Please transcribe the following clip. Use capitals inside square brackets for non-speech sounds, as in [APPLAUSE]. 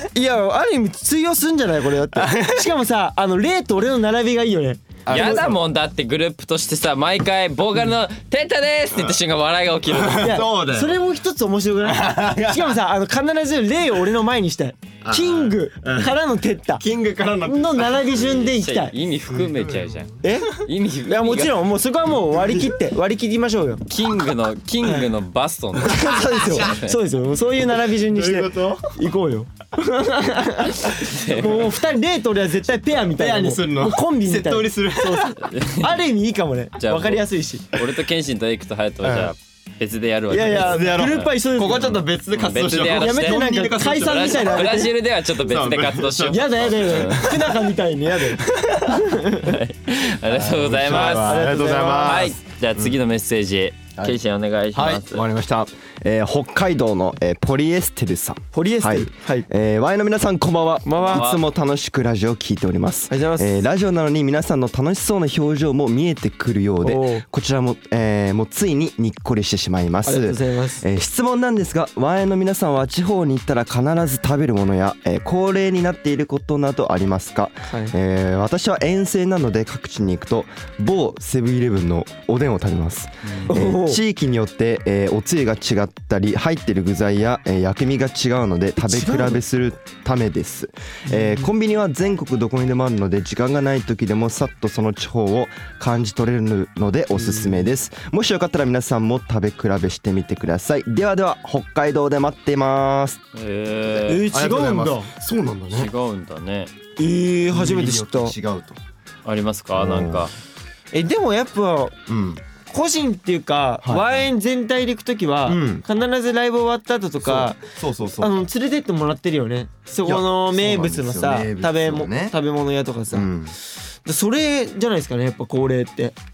いやある意味通用すんじゃないこれだってしかもさあの例と俺の並びがいいよねやだもんだってグループとしてさ毎回ボーカルの「テンタです!」って言った瞬間笑いが起きる [LAUGHS] いやそうだよそれも一つ面白く [LAUGHS] ないしかもさあの必ず例を俺の前にしたいキングからのテッタキングからのの並び順でいきたい意味含めちゃうじゃんえ意味いいやもちろんもうそこはもう割り切って割り切りましょうよキン [LAUGHS] グのキングのバストンそうですよそうですよもうそういう並び順にしてと行こう [LAUGHS] よもう二人レイと俺は絶対ペアみたいなペアにするのもうコンビみたいなセット売りするそうそうある意味いいかもねじゃあわかりやすいし俺とケンシンとエイクとハヤトはじゃあ別でやるわいやいや別でやろうグループは一緒ですよここちょっと別で活動しよう別でやめてやなん四人でか活動解しよう散みたいなブラジルではちょっと別で活動しようやだやだやだ福永みたいにやだよ [LAUGHS] ありがとうございますありがとうございますはいじゃあ次のメッセージ、ケンシンお願いしはい、ま終す、わりました。えー、北海道の、えー、ポリエステルさん。ポリエステルははいい。えー、ワイの皆さんこんばんは。こんばんはいつも楽しくラジオを聞いております。ありがとうございますえーラジオなのに皆さんの楽しそうな表情も見えてくるようおでう、こちらも、えー、もうついににっこりしてしまいます。ありがとうございますえー質問なんですが、ワイの皆さんは地方に行ったら必ず食べるものや、えー、恒例になっていることなどありますか。いえー私は遠征なので各地に行くと某セブンイレブンのおでんを食べます、えーおお地域によって、えーおつゆが違ったり入ってる具材や、えー薬味が違うので食べ比べするためです、えーコンビニは全国どこにでもあるので時間がない時でもさっとその地方を感じ取れるのでおすすめですもしよかったら皆さんも食べ比べしてみてくださいではでは北海道で待っていますええーー、違うんだそうなんだ違うんだねえー、初めて知った違うとありますかうんなんかえでもやっぱうん個人っていうか、はいワイン全体で行くときは、うん必ずライブ終わった後とかそうそうそうあの連れてってもらってるよねそこの名物のさ、そうなんですよ食べも名物のね食べ物屋とかさ、うんでそれじゃないですかねやっぱ恒例って、